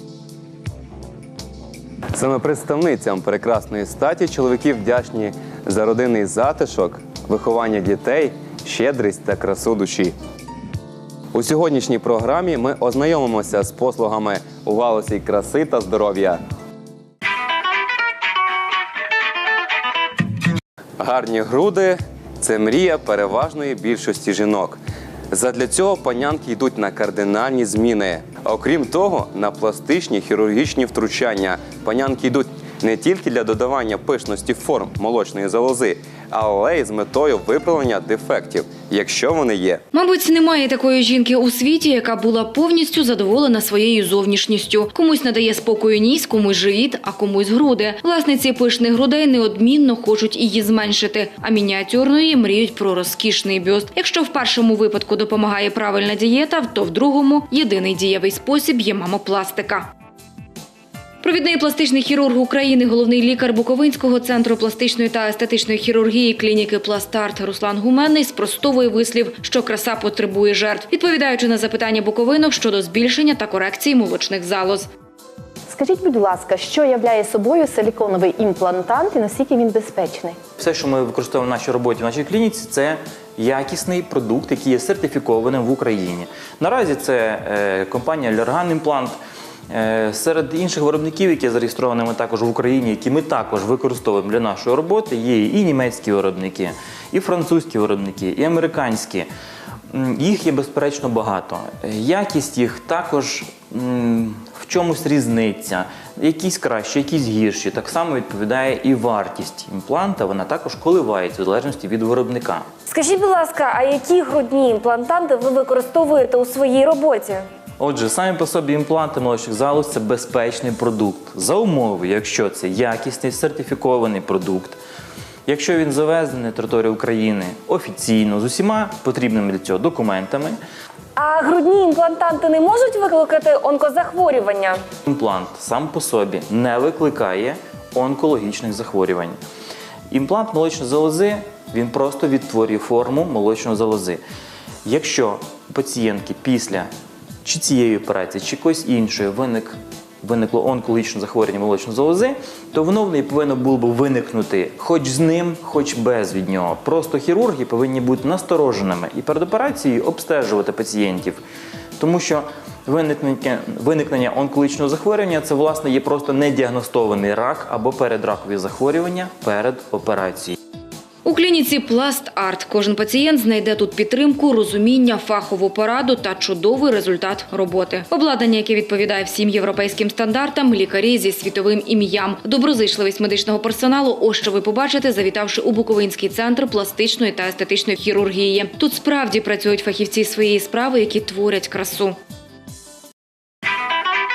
Саме представницям прекрасної статі чоловіки вдячні за родинний затишок, виховання дітей, щедрість та красу душі. У сьогоднішній програмі ми ознайомимося з послугами у галузі краси та здоров'я. Гарні груди це мрія переважної більшості жінок. Задля цього панянки йдуть на кардинальні зміни. Окрім того, на пластичні хірургічні втручання панянки йдуть не тільки для додавання пишності форм молочної залози, але й з метою виправлення дефектів, якщо вони є. Мабуть, немає такої жінки у світі, яка була повністю задоволена своєю зовнішністю. Комусь надає спокою ніс, комусь живіт, а комусь груди. Власниці пишних грудей неодмінно хочуть її зменшити, а мініатюрної мріють про розкішний бюст. Якщо в першому випадку допомагає правильна дієта, то в другому єдиний дієвий спосіб є мамопластика. Провідний пластичний хірург України, головний лікар Буковинського центру пластичної та естетичної хірургії клініки Пластарт Руслан Гуменний спростовує вислів, що краса потребує жертв, відповідаючи на запитання буковинок щодо збільшення та корекції молочних залоз. Скажіть, будь ласка, що являє собою силіконовий імплантант і наскільки він безпечний? Все, що ми використовуємо в нашій роботі в нашій клініці, це якісний продукт, який є сертифікованим в Україні. Наразі це е, компанія Лерган Імплант. Е, серед інших виробників, які зареєстровані ми також в Україні, які ми також використовуємо для нашої роботи, є і німецькі виробники, і французькі виробники, і американські. Їх є безперечно багато. Якість їх також в чомусь різниця. Якісь кращі, якісь гірші. Так само відповідає і вартість імпланта. Вона також коливається в залежності від виробника. Скажіть, будь ласка, а які грудні імплантанти ви використовуєте у своїй роботі? Отже, самі по собі імпланти молочних залоз це безпечний продукт. За умови, якщо це якісний сертифікований продукт, якщо він завезений на територію України офіційно з усіма потрібними для цього документами, А грудні імплантанти не можуть викликати онкозахворювання? імплант сам по собі не викликає онкологічних захворювань. Імплант молочної залози він просто відтворює форму молочної залози. Якщо пацієнтки після чи цієї операції, чи якоїсь іншої виник, виникло онкологічне захворювання молочної залози, то воно в неї повинно було б виникнути хоч з ним, хоч без від нього. Просто хірурги повинні бути настороженими і перед операцією обстежувати пацієнтів. Тому що виникнення, виникнення онкологічного захворювання це власне є просто недіагностований рак або передракові захворювання перед операцією. У клініці Пласт Арт кожен пацієнт знайде тут підтримку, розуміння, фахову пораду та чудовий результат роботи. Обладнання, яке відповідає всім європейським стандартам, лікарі зі світовим ім'ям. Доброзичливість медичного персоналу. Ось що ви побачите, завітавши у Буковинський центр пластичної та естетичної хірургії. Тут справді працюють фахівці своєї справи, які творять красу.